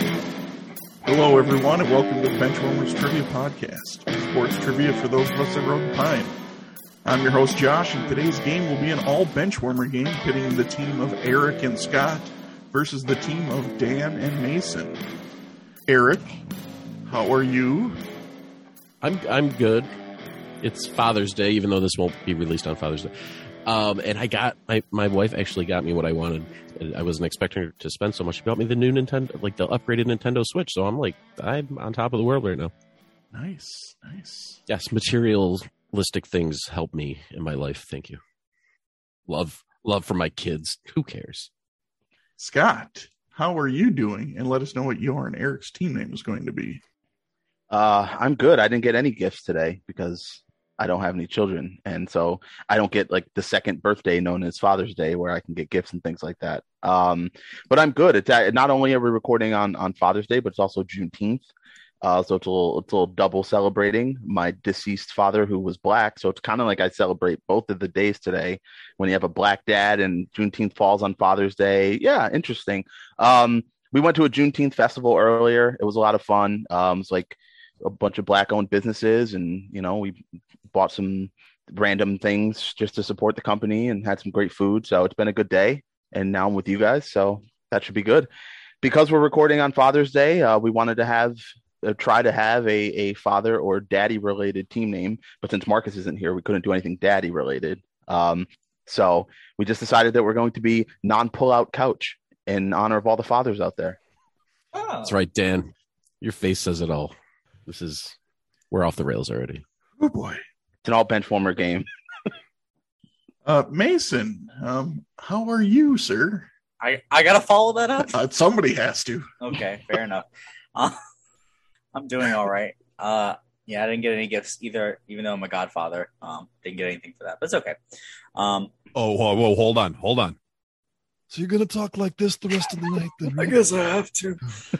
Hello, everyone, and welcome to the Benchwarmers Trivia Podcast, sports trivia for those of us that rode the pine. I'm your host, Josh, and today's game will be an all benchwarmer game pitting the team of Eric and Scott versus the team of Dan and Mason. Eric, how are you? I'm I'm good. It's Father's Day, even though this won't be released on Father's Day. Um, and I got my my wife actually got me what I wanted. And I wasn't expecting her to spend so much. She got me the new Nintendo, like the upgraded Nintendo Switch. So I'm like, I'm on top of the world right now. Nice, nice. Yes, materialistic things help me in my life. Thank you. Love, love for my kids. Who cares? Scott, how are you doing? And let us know what your and Eric's team name is going to be. Uh, I'm good. I didn't get any gifts today because I don't have any children, and so I don't get like the second birthday known as Father's Day, where I can get gifts and things like that. Um, but I'm good. It's uh, not only are we recording on on Father's Day, but it's also Juneteenth. Uh, so it's a little it's a little double celebrating my deceased father who was black. So it's kind of like I celebrate both of the days today. When you have a black dad and Juneteenth falls on Father's Day, yeah, interesting. Um, we went to a Juneteenth festival earlier. It was a lot of fun. Um, it's like a bunch of black owned businesses and you know we bought some random things just to support the company and had some great food so it's been a good day and now i'm with you guys so that should be good because we're recording on father's day uh, we wanted to have uh, try to have a, a father or daddy related team name but since marcus isn't here we couldn't do anything daddy related um, so we just decided that we're going to be non pullout couch in honor of all the fathers out there That's right, Dan. Your face says it all. This is we're off the rails already. Oh boy. it's an all bench warmer game Uh, Mason, um, how are you, sir? I, I gotta follow that up. Uh, somebody has to. Okay, fair enough. Uh, I'm doing all right. Uh, yeah, I didn't get any gifts either, even though I'm a godfather. Um, didn't get anything for that, but it's okay. Um, Oh, whoa, whoa, hold on, hold on. So you're gonna talk like this the rest of the night? Then, right? guess I have to.